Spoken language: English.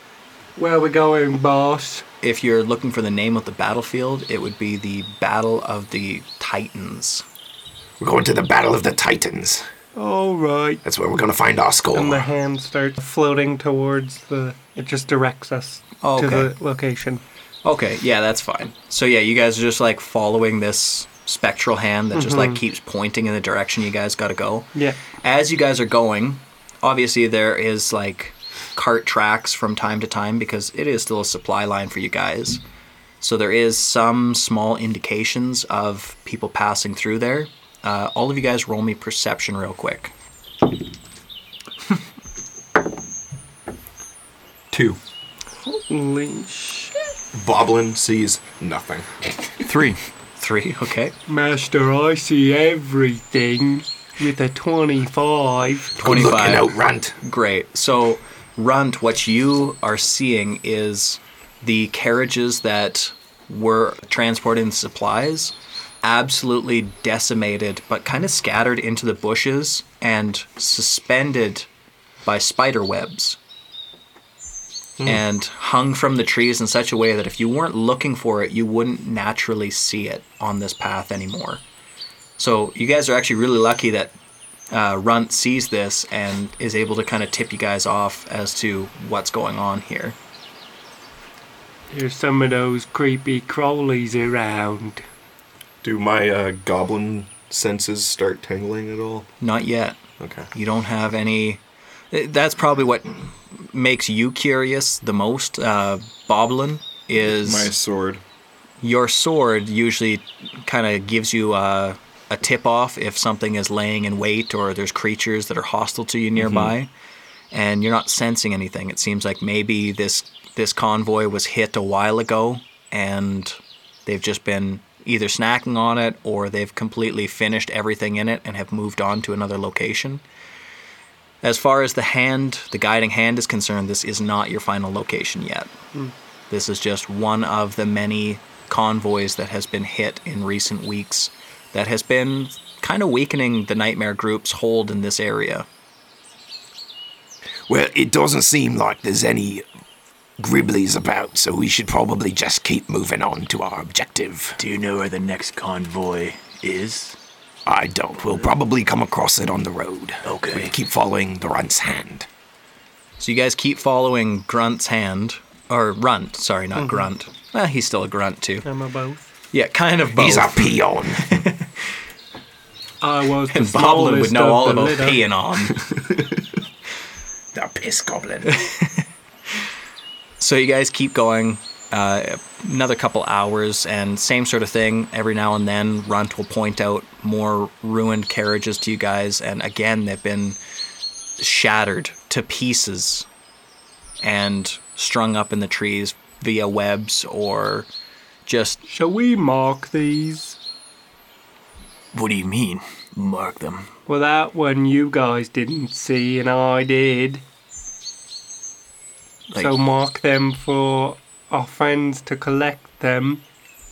Where we going, boss? If you're looking for the name of the battlefield, it would be the Battle of the Titans. We're going to the Battle of the Titans. All right. That's where we're gonna find our And skull. the hand starts floating towards the. It just directs us Oh, to okay. the location. Okay, yeah, that's fine. So yeah, you guys are just like following this spectral hand that just like keeps pointing in the direction you guys got to go. Yeah. As you guys are going, obviously there is like cart tracks from time to time because it is still a supply line for you guys. So there is some small indications of people passing through there. Uh, all of you guys roll me perception real quick. Two. Holy sh- Boblin sees nothing. Three. Three, okay. Master, I see everything with a 25. Good looking 25. out, Runt. Great. So, Runt, what you are seeing is the carriages that were transporting supplies absolutely decimated, but kind of scattered into the bushes and suspended by spider webs. Hmm. And hung from the trees in such a way that if you weren't looking for it, you wouldn't naturally see it on this path anymore. So, you guys are actually really lucky that uh, Runt sees this and is able to kind of tip you guys off as to what's going on here. There's some of those creepy crawlies around. Do my uh, goblin senses start tingling at all? Not yet. Okay. You don't have any. eh, That's probably what makes you curious the most. Uh, Boblin is My sword. your sword usually kind of gives you a, a tip off if something is laying in wait or there's creatures that are hostile to you nearby, and you're not sensing anything. It seems like maybe this this convoy was hit a while ago, and they've just been either snacking on it or they've completely finished everything in it and have moved on to another location. As far as the hand, the guiding hand is concerned, this is not your final location yet. This is just one of the many convoys that has been hit in recent weeks that has been kind of weakening the nightmare group's hold in this area. Well, it doesn't seem like there's any gribblies about, so we should probably just keep moving on to our objective. Do you know where the next convoy is? I don't. We'll probably come across it on the road. Okay. We keep following the runt's hand. So you guys keep following Grunt's hand, or Runt, sorry, Mm-hmm. not Grunt. Well, he's still a Grunt too. Am I both? Yeah, kind of both. He's a peon. I was the and Boblin would smallest know of all the about litter. peeing on. the piss goblin. So you guys keep going uh, another couple hours, and same sort of thing. Every now and then, Runt will point out more ruined carriages to you guys, and again, they've been shattered to pieces and strung up in the trees via webs or just Shall we mark these? What do you mean? Mark them. Well, that one you guys didn't see and I did. Like- so mark them for our friends to collect them.